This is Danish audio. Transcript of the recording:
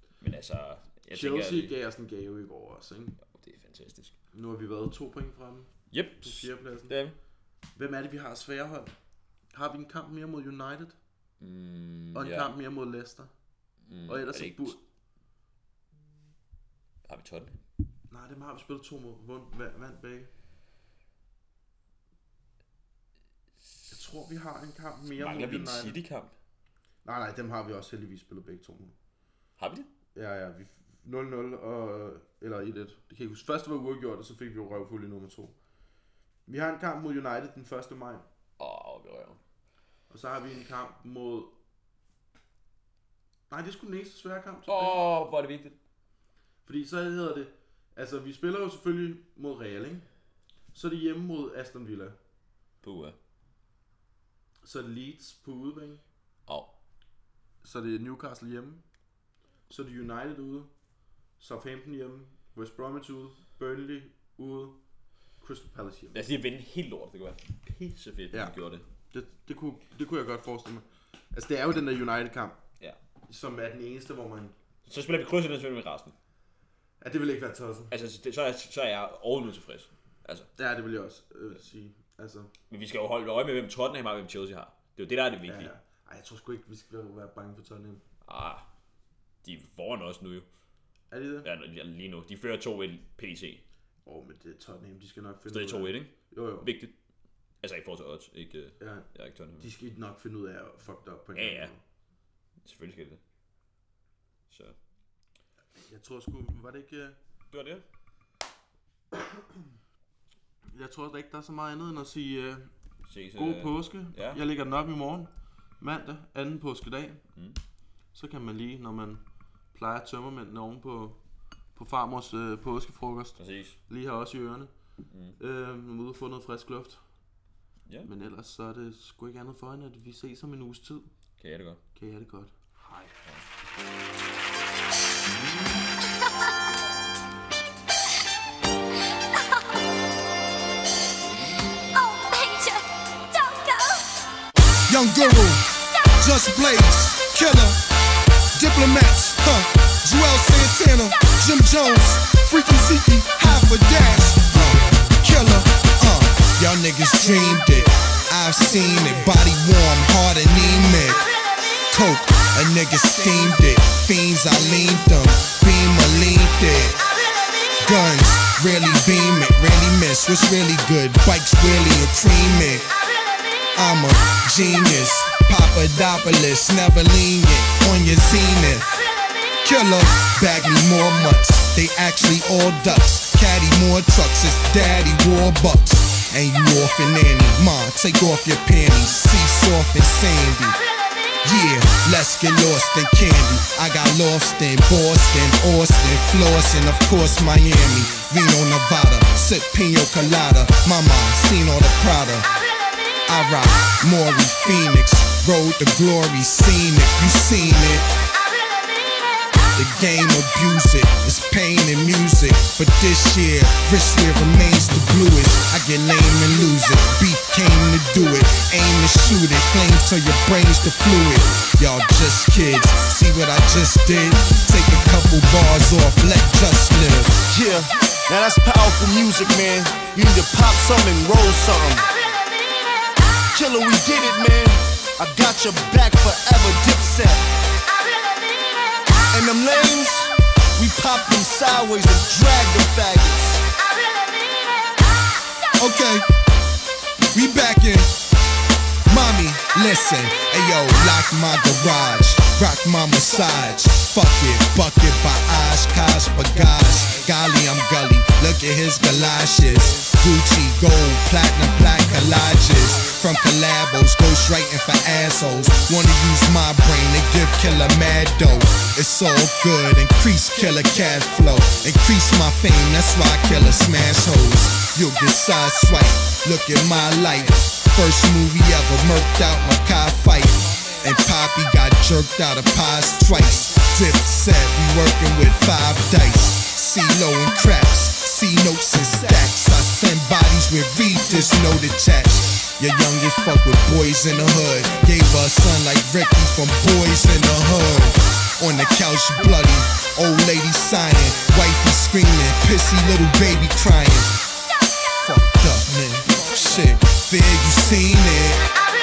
Men altså, jeg Chelsea tænker... gav os en gave i går også, ikke? at- Det er fantastisk. Nu har vi været to point fremme Yep. på fjerdepladsen. Det er vi. Hvem er det, vi har svære hold? Har vi en kamp mere mod United? Mm, Og en ja. kamp mere mod Leicester? Mm, Og ellers er så det ikke- bur- Har vi Tottenham? Nej, dem har vi spillet to mod. Vund, vand, vand begge. Jeg tror, vi har en kamp mere Mangler mod vi en United. City-kamp? Nej, nej, dem har vi også heldigvis spillet begge to mod. Har vi det? Ja, ja, vi 0-0 og, eller 1-1. Det kan jeg ikke huske. Først var uafgjort, og så fik vi jo røvfuld i nummer 2. Vi har en kamp mod United den 1. maj, Åh, oh, vi røven. og så har vi en kamp mod Nej, det skulle den eneste svære kamp. Åh, oh, hvor er det vigtigt. Fordi så hedder det... Altså, vi spiller jo selvfølgelig mod Real, ikke? Så er det hjemme mod Aston Villa. Puh, ja. Så er det Leeds på udebane. Au. Så er det Newcastle hjemme. Så er det United ude. Southampton hjemme. West Bromwich ude. Burnley ude. Crystal Palace hjemme. Lad os lige vende helt lort. Det kunne være pisse fedt, ja. Ja. hvis vi gjorde det. Det, det, kunne, det kunne jeg godt forestille mig. Altså, det er jo den der United-kamp, Ja. som er den eneste, hvor man... Så spiller vi krydset, og spiller vi resten. Ja, det vil ikke være tosset. Altså, det, så, er, så er jeg overhovedet tilfreds. Altså, Ja, det vil jeg også øh, sige. Altså, men vi skal jo holde øje med, hvem Tottenham har, og hvem Chelsea har. Det er jo det, der er det ja, vigtige. ja. Ej, jeg tror sgu ikke, vi skal være- være bange for Tottenham. Ah, de er foran os nu jo. Er det det? Ja, lige nu. De fører 2-1 PC. Åh, oh, men det er Tottenham, de skal nok Stadig finde 2-1, ud af. ikke? Jo, jo. Vigtigt. Altså, i forhold til odds. Ikke, øh, Ja, jeg er ikke Tottenham. de skal nok finde ud af at fuck det op på en Ja, eller ja. anden måde. Selvfølgelig skal de det. Så, Jeg tror sgu, var det ikke... øh, det var det. Jeg tror da ikke, der er så meget andet end at sige øh, Ses, god øh, påske. ja. Jeg lægger den op i morgen, mandag, anden påskedag. Mm. Så kan man lige, når man plejer tømmermændene oven på, på farmors øh, påskefrokost, Præcis. lige her også i ørerne, mm. øh, ude og få noget frisk luft. Ja. Men ellers så er det sgu ikke andet for, end at vi ses om en uges tid. Kan jeg det godt. Kan I have det godt. Oh, Major, don't go! Young Guru, Just Blaze, Killer, Diplomats, huh? Joel Santana, Jim Jones, Freaky Zeke, Half a Dash, huh? Killer, uh. Y'all niggas dreamed it. I've seen it. Body warm, heart anemic. Coke, a nigga steamed it. Fiends, I leaned them. Beam, I leaned it. Guns, really beam it, really miss. What's really good? Bikes, really a cream it. I'm a genius. Papadopoulos, never lenient on your zenith. Killer, bag me more mutts. They actually all ducks. Caddy more trucks, it's daddy warbucks. And you off and nanny. Ma, take off your panties. See soft and sandy. Yeah, let's get lost in candy. I got lost in Boston, Austin, Flossin, of course Miami, Reno, Nevada. Sip pino colada. Mama, seen all the Prada. I rock Maury Phoenix, road to glory, seen it, you seen it. The game abuse it, it's pain and music. But this year, wristwear remains the bluest. I get lame and lose it. Beef came to do it, aim to shoot it. Flames till your brain's the fluid. Y'all just kids, see what I just did? Take a couple bars off, let just live. Yeah, now that's powerful music, man. You need to pop something, roll something. Killer, we did it, man. I got your back forever, dipset. And them lanes, we pop them sideways and drag them faggots. Okay, we back in. Mommy, listen, ayo, lock my garage, rock my massage. Fuck it, bucket by Oshkosh bagage. Golly, I'm gully, look at his galoshes. Gucci, gold, platinum, black collages. From collabos, ghostwriting for assholes. Wanna use my brain to give killer mad dough. It's all good, increase killer cash flow. Increase my fame, that's why killer smash hoes. You'll get side swipe, look at my life. First movie ever murked out my car fight. And Poppy got jerked out of pies twice. Dip set, we working with five dice. See low and craps, see notes and stacks. I send bodies with readers, no detached. Your youngest fuck with boys in the hood. Gave us son like Ricky from Boys in the Hood. On the couch, bloody. Old lady sighing. Wifey screaming. Pissy little baby crying. Fucked up, man. Shit, there you seen it.